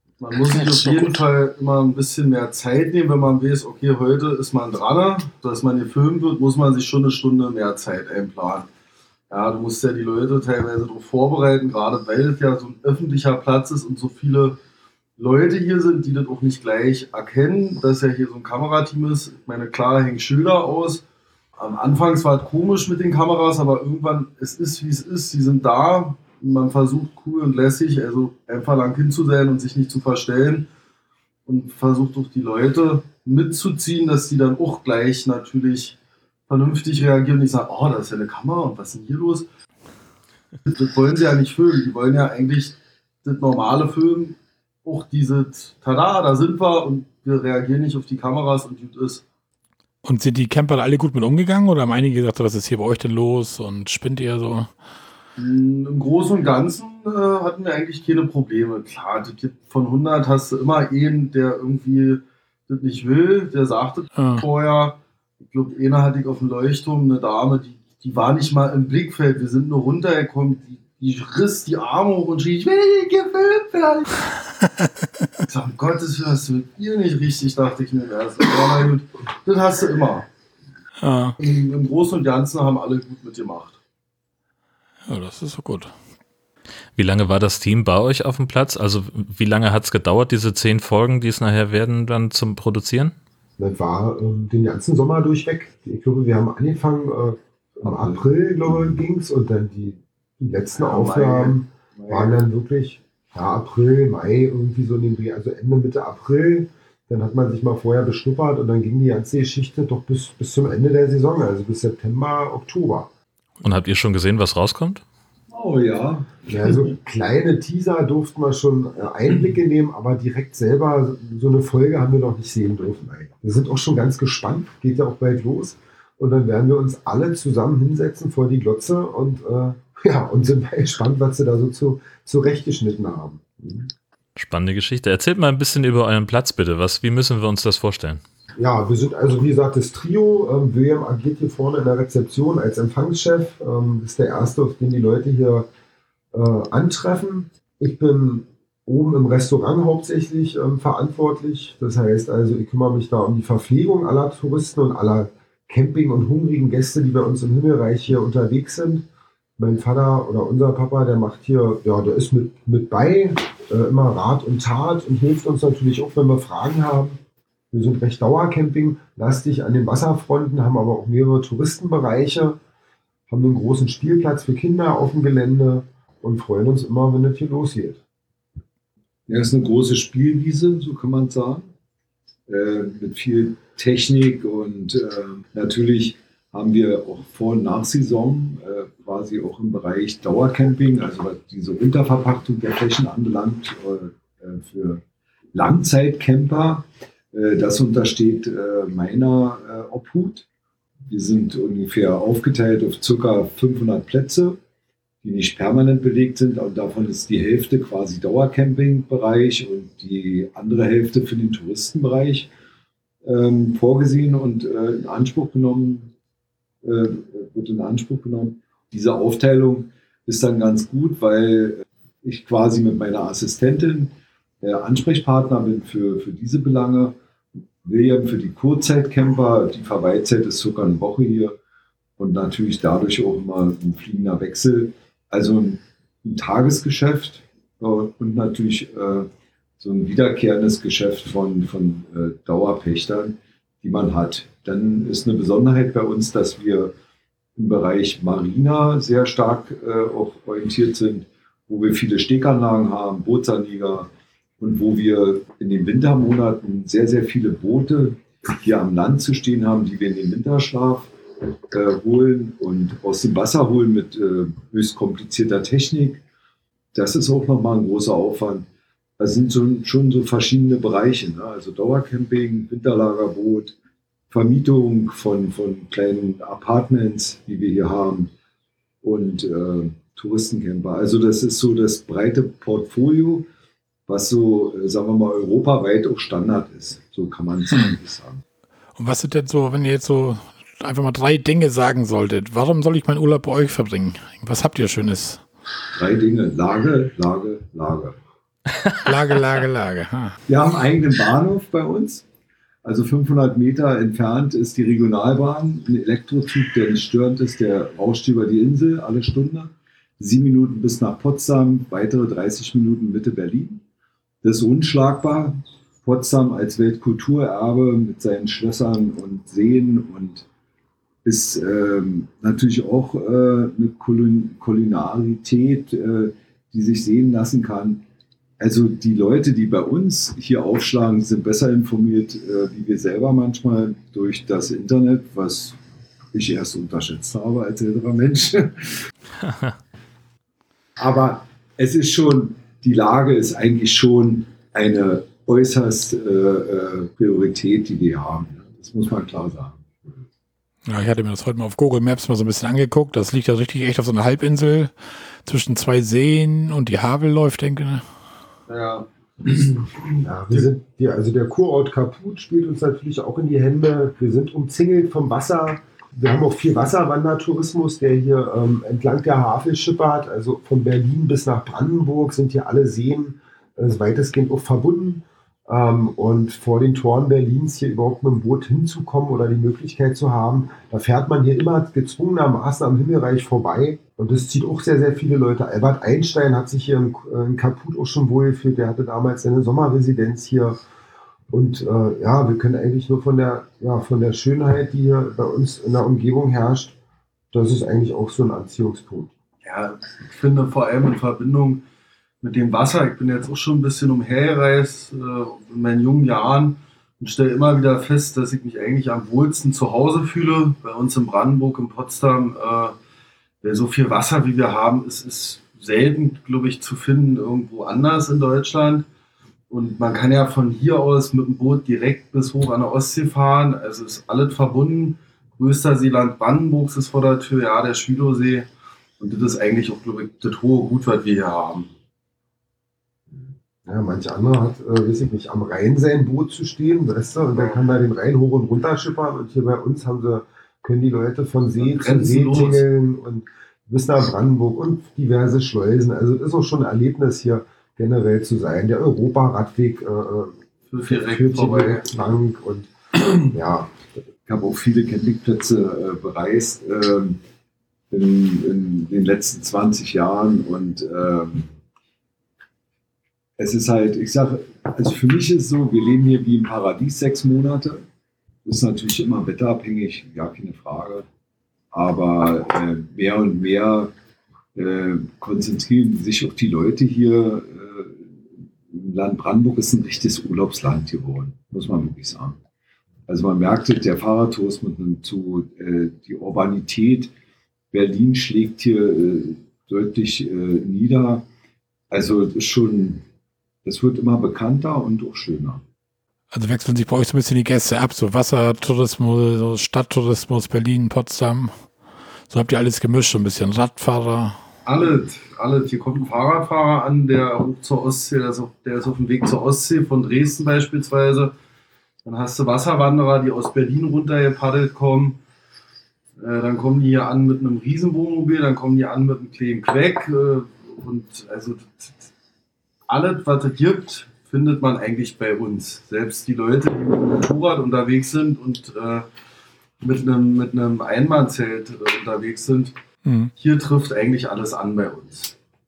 Man muss sich auf jeden Fall immer ein bisschen mehr Zeit nehmen, wenn man weiß, okay, heute ist man dran, dass man gefilmt wird, muss man sich schon eine Stunde mehr Zeit einplanen. Ja, du musst ja die Leute teilweise darauf vorbereiten, gerade weil es ja so ein öffentlicher Platz ist und so viele Leute hier sind, die das auch nicht gleich erkennen, dass ja hier so ein Kamerateam ist. Ich meine, klar hängen Schilder aus. Am Anfang war es komisch mit den Kameras, aber irgendwann, es ist wie es ist, sie sind da, man versucht cool und lässig, also einfach lang hinzusehen und sich nicht zu verstellen und versucht auch die Leute mitzuziehen, dass die dann auch gleich natürlich vernünftig reagieren und nicht sagen, oh, da ist ja eine Kamera und was ist denn hier los? Das wollen sie ja nicht filmen, die wollen ja eigentlich das normale Filmen, auch dieses, tada, da sind wir und wir reagieren nicht auf die Kameras und gut ist. Und sind die Camper alle gut mit umgegangen oder haben einige gesagt, was ist hier bei euch denn los und spinnt ihr so? Im Großen und Ganzen äh, hatten wir eigentlich keine Probleme. Klar, von 100 hast du immer einen, der irgendwie das nicht will, der sagte ah. vorher, ich glaube, einer hatte ich auf dem Leuchtturm, eine Dame, die, die war nicht mal im Blickfeld, wir sind nur runtergekommen, die, die riss die Arme hoch und schrie, ich will gefilmt werden. ich sag, um Gottes Willen, hast du ihr nicht richtig, dachte ich mir erst. Aber gut, das hast du immer. Ah. Im, Im Großen und Ganzen haben alle gut mitgemacht. Ja, das ist so gut. Wie lange war das Team bei euch auf dem Platz? Also wie lange hat es gedauert, diese zehn Folgen, die es nachher werden, dann zum Produzieren? Das war äh, den ganzen Sommer durchweg. Ich glaube, wir haben angefangen, äh, im April, glaube ich, ging es und dann die, die letzten ja, Aufnahmen Mai. waren dann wirklich ja, April, Mai, irgendwie so in dem also Ende, Mitte April. Dann hat man sich mal vorher beschnuppert und dann ging die ganze Geschichte doch bis, bis zum Ende der Saison, also bis September, Oktober. Und habt ihr schon gesehen, was rauskommt? Oh ja. Ja, so kleine Teaser durften wir schon äh, Einblicke nehmen, aber direkt selber so eine Folge haben wir noch nicht sehen dürfen. Wir sind auch schon ganz gespannt, geht ja auch bald los. Und dann werden wir uns alle zusammen hinsetzen vor die Glotze und, äh, ja, und sind gespannt, was sie da so zu, zurechtgeschnitten haben. Spannende Geschichte. Erzählt mal ein bisschen über euren Platz bitte. Was, wie müssen wir uns das vorstellen? Ja, wir sind also wie gesagt das Trio. Ähm, William agiert hier vorne in der Rezeption als Empfangschef. Ähm, ist der erste, auf den die Leute hier äh, antreffen. Ich bin oben im Restaurant hauptsächlich ähm, verantwortlich. Das heißt also, ich kümmere mich da um die Verpflegung aller Touristen und aller Camping- und hungrigen Gäste, die bei uns im Himmelreich hier unterwegs sind. Mein Vater oder unser Papa, der macht hier, ja, der ist mit, mit bei, äh, immer Rat und Tat und hilft uns natürlich auch, wenn wir Fragen haben. Wir sind recht Dauercamping, lastig an den Wasserfronten, haben aber auch mehrere Touristenbereiche, haben einen großen Spielplatz für Kinder auf dem Gelände und freuen uns immer, wenn es hier losgeht. Ja, ist eine große Spielwiese, so kann man sagen. Äh, mit viel Technik und äh, natürlich haben wir auch Vor- und Nachsaison äh, quasi auch im Bereich Dauercamping, also was diese Unterverpachtung der Flächen anbelangt, äh, äh für Langzeitcamper. Äh, das untersteht äh, meiner äh, Obhut. Wir sind ungefähr aufgeteilt auf ca. 500 Plätze, die nicht permanent belegt sind. Und davon ist die Hälfte quasi Dauercampingbereich und die andere Hälfte für den Touristenbereich ähm, vorgesehen und äh, in Anspruch genommen, äh, wird in Anspruch genommen. Diese Aufteilung ist dann ganz gut, weil ich quasi mit meiner Assistentin äh, Ansprechpartner bin für, für diese Belange. William für die Kurzzeitcamper, die Verweilzeit ist sogar eine Woche hier und natürlich dadurch auch immer ein fliegender Wechsel. Also ein, ein Tagesgeschäft äh, und natürlich äh, so ein wiederkehrendes Geschäft von, von äh, Dauerpächtern, die man hat. Dann ist eine Besonderheit bei uns, dass wir im Bereich Marina sehr stark äh, auch orientiert sind, wo wir viele Steganlagen haben, Bootsanlieger und wo wir in den Wintermonaten sehr, sehr viele Boote hier am Land zu stehen haben, die wir in den Winterschlaf äh, holen und aus dem Wasser holen mit äh, höchst komplizierter Technik. Das ist auch nochmal ein großer Aufwand. Das sind so, schon so verschiedene Bereiche, ne? also Dauercamping, Winterlagerboot, Vermietung von, von kleinen Apartments, die wir hier haben und äh, Touristencamper. Also das ist so das breite Portfolio, was so, äh, sagen wir mal, europaweit auch Standard ist. So kann man es hm. eigentlich sagen. Und was sind denn so, wenn ihr jetzt so einfach mal drei Dinge sagen solltet, warum soll ich meinen Urlaub bei euch verbringen? Was habt ihr Schönes? Drei Dinge. Lage, Lage, Lage. Lage, Lage, Lage. Ha. Wir haben einen eigenen Bahnhof bei uns. Also 500 Meter entfernt ist die Regionalbahn, ein Elektrozug, der nicht störend ist, der rauscht über die Insel alle Stunde. Sieben Minuten bis nach Potsdam, weitere 30 Minuten Mitte Berlin. Das ist unschlagbar. Potsdam als Weltkulturerbe mit seinen Schlössern und Seen und ist ähm, natürlich auch äh, eine Kulinarität, äh, die sich sehen lassen kann. Also die Leute, die bei uns hier aufschlagen, sind besser informiert, äh, wie wir selber manchmal durch das Internet, was ich erst unterschätzt habe als älterer Mensch. Aber es ist schon, die Lage ist eigentlich schon eine äußerst äh, äh, Priorität, die wir haben. Das muss man klar sagen. Ja, ich hatte mir das heute mal auf Google Maps mal so ein bisschen angeguckt. Das liegt ja richtig echt auf so einer Halbinsel zwischen zwei Seen und die Havel läuft, denke ich. Ja. Ja, wir sind, wir, also der Kurort Kaput spielt uns natürlich auch in die Hände. Wir sind umzingelt vom Wasser. Wir haben auch viel Wasserwandertourismus, der hier ähm, entlang der Havel schippert. Also von Berlin bis nach Brandenburg sind hier alle Seen äh, weitestgehend auch verbunden. Ähm, und vor den Toren Berlins hier überhaupt mit dem Boot hinzukommen oder die Möglichkeit zu haben, da fährt man hier immer gezwungenermaßen am Himmelreich vorbei. Und das zieht auch sehr, sehr viele Leute. Albert Einstein hat sich hier in, in Kaput auch schon wohlgefühlt. Der hatte damals seine Sommerresidenz hier. Und äh, ja, wir können eigentlich nur von der, ja, von der Schönheit, die hier bei uns in der Umgebung herrscht, das ist eigentlich auch so ein Anziehungspunkt. Ja, ich finde vor allem in Verbindung mit dem Wasser. Ich bin jetzt auch schon ein bisschen umhergereist äh, in meinen jungen Jahren und stelle immer wieder fest, dass ich mich eigentlich am wohlsten zu Hause fühle. Bei uns in Brandenburg, in Potsdam, äh, so viel Wasser, wie wir haben, ist, ist selten, glaube ich, zu finden irgendwo anders in Deutschland. Und man kann ja von hier aus mit dem Boot direkt bis hoch an der Ostsee fahren. Also ist alles verbunden. Größter Seeland Brandenburgs ist vor der Tür, ja, der Schwilosee. Und das ist eigentlich auch, glaube ich, das hohe Gut, was wir hier haben. Ja, manch anderer hat, äh, weiß ich nicht, am Rhein sein Boot zu stehen, weißt du, und der kann da den Rhein hoch und runter schippern. Und hier bei uns haben sie, können die Leute von See zu See tingeln und bis nach Brandenburg und diverse Schleusen. Also das ist auch schon ein Erlebnis hier generell zu sein. Der Europa-Radweg äh, äh, Für führt vorbei. lang und ja, Ich habe auch viele Campingplätze äh, bereist ähm, in, in den letzten 20 Jahren und ähm, es ist halt, ich sage, also für mich ist es so, wir leben hier wie im Paradies sechs Monate. Das ist natürlich immer wetterabhängig, gar keine Frage. Aber äh, mehr und mehr äh, konzentrieren sich auch die Leute hier. Land Brandenburg ist ein richtiges Urlaubsland geworden, muss man wirklich sagen. Also man merkte, der Fahrradtourismus nimmt zu, äh, die Urbanität. Berlin schlägt hier äh, deutlich äh, nieder. Also schon, es wird immer bekannter und auch schöner. Also wechseln sich bei euch so ein bisschen die Gäste ab, so Wassertourismus, Stadttourismus, Berlin, Potsdam. So habt ihr alles gemischt, so ein bisschen Radfahrer. Alles, alles. Hier kommt ein Fahrradfahrer an, der zur Ostsee, der ist, auf, der ist auf dem Weg zur Ostsee, von Dresden beispielsweise. Dann hast du Wasserwanderer, die aus Berlin runtergepaddelt kommen. Äh, dann kommen die hier an mit einem Riesenwohnmobil, dann kommen die an mit einem kleinen Queck. Äh, und also alles, was es gibt, findet man eigentlich bei uns. Selbst die Leute, die mit dem Motorrad unterwegs sind und äh, mit einem, mit einem Einmannzelt unterwegs sind, Hm. hier trifft eigentlich alles an bei uns.